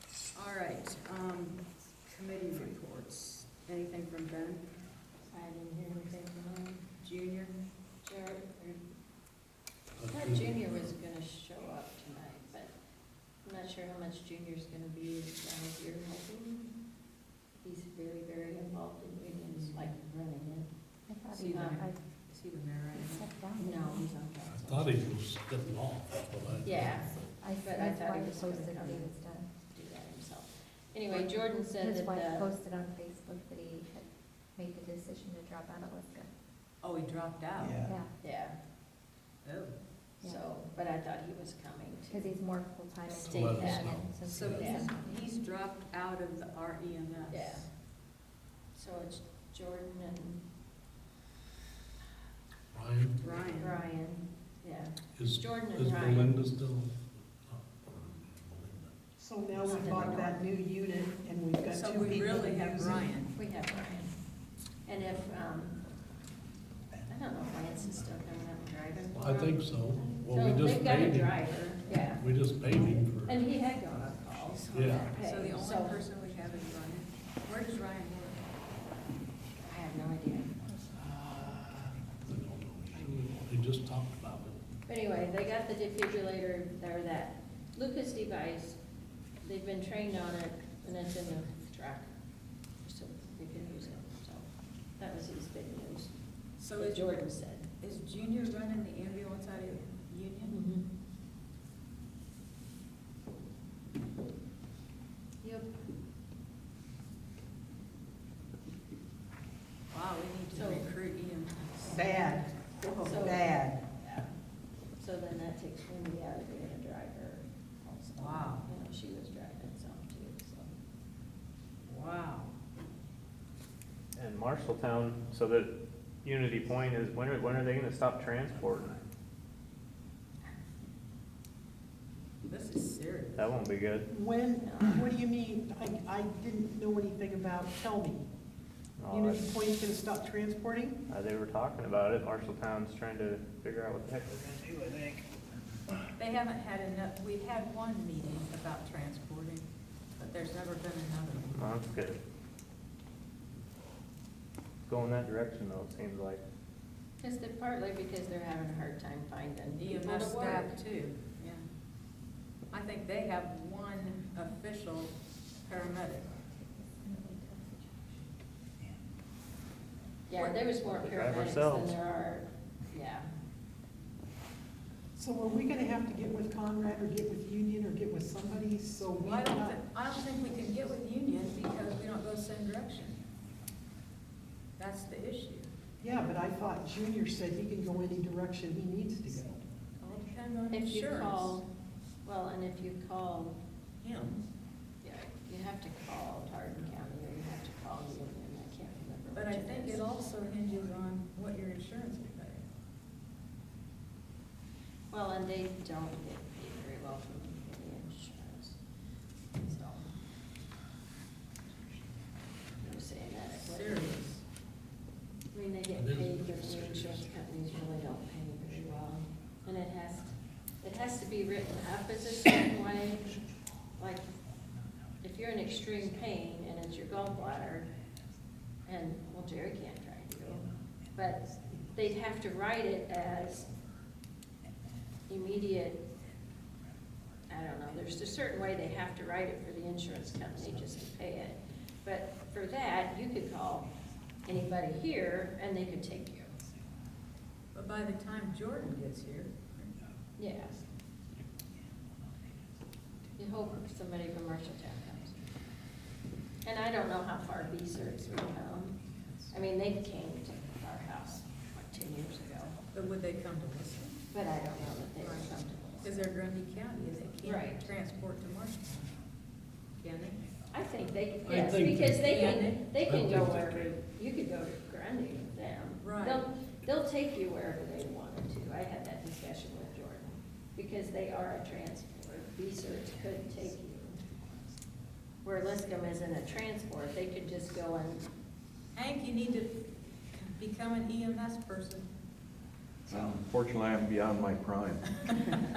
um, sure how much Junior's gonna be as long as you're helping. He's very, very involved in unions, like running it. I thought See he, that? I Is he the mayor right stepped down. now? No, he's on I council. thought he was stepping off, but I. Yeah, I, but I that's thought why he I was gonna posted that he come. was done. do that himself. Anyway, Jordan said His that wife the, posted on Facebook that he had made the decision to drop out of Liska. oh, he dropped out. Yeah. Yeah, Yeah, Oh. Yeah. so, but I thought he was coming because too. he's more full-time. in State Michigan, that. so So he yeah. doesn't- He's dropped out of E the REMS. Yeah. So it's Jordan and Ryan, Ryan. Brian, yeah. It's is, Jordan is and Ryan. Belinda still? not- Belinda. So now we bought that new unit and we've got So two we people really have using it. Ryan. We have Ryan. And if, um, I don't know if Lance is still coming up driving. I think so. Well, we So just they've got a paid him, driver, yeah. we just paid him for, And he had gone on calls. on Yeah. that So pay, the only person we have is Ryan. Where does Ryan work? I have no idea. I don't know, they just talked about it. But Anyway, they got the defibrillator, or that Lucas device, they've been trained on it, and it's in the truck, so they can use it, so that was his big news, So what is, Jordan said. is Junior running the ambulance out of Union? Yep, Wow, we So- need to recruit E him. Bad, So- oh, bad. yeah. so then that takes Wendy out of being a driver also. Wow. You know, she was driving some too, so. Wow. And Marshalltown, so that Unity Point is, when are, when are they gonna stop transporting? This is serious. That won't be good. When, what do you mean, I, I didn't know anything about, tell me. Oh, Unity that's- Point's gonna stop transporting? Uh, they were talking about it, Marshalltown's trying to figure out what the heck they're gonna do, I think. They haven't had enough, we've had one meeting about transporting, but there's never been another one. Well, that's good. Going that direction though, it seems like. Cause they're partly because they're having a hard time finding people to EMS work. staff too, yeah. I think they have one official paramedic. Yeah, there was more They paramedics drive than ourselves. there are, yeah. So are we gonna have to get with Conrad or get with Union or get with somebody, so we Well, I don't, not? thi- I don't think we can get with union because we don't go the same direction. That's the issue. Yeah, but I thought Junior said he can go any direction he needs to go. All depends on If you insurance. call, well, and if you call, Him. yeah, you have to call Hardin County or you have to call Union, I can't remember. But I which think it is. also hinges on what your insurance will pay. Well, and they don't get paid very well from the insurance, so. I'm saying that. but- Serious. I mean, they get It is paid, but pretty the serious. insurance companies really don't pay very well. And it has, it has to be written up as a certain way, like, if you're in extreme pain and it's your gallbladder, and, well, Jerry can't drive you, but they'd have to write it as immediate, I don't know, there's a certain way they have to write it for the insurance company just to pay it. But for that, you could call anybody here and they could take you. But by the time Jordan gets here, Yes. You hope somebody from Marshalltown comes. And I don't know how far B-Certs will come. I mean, they came to our house like ten years ago, but would they come to listen? but I don't know that they would come to Because us. they're Grundy County, they Right. can't transport to Marshalltown. Can they? I think they, I think yes, they- because they Yeah, can, they I can think go they wherever, can. you could go to Grundy with them. Right. They'll, they'll take you wherever they wanted to. I had that discussion with Jordan, because they are a transport. B-Cert could take you. Where Liscum isn't a transport, they could just go and, Hank, you need to become an EMS person. Unfortunately, I'm beyond my prime.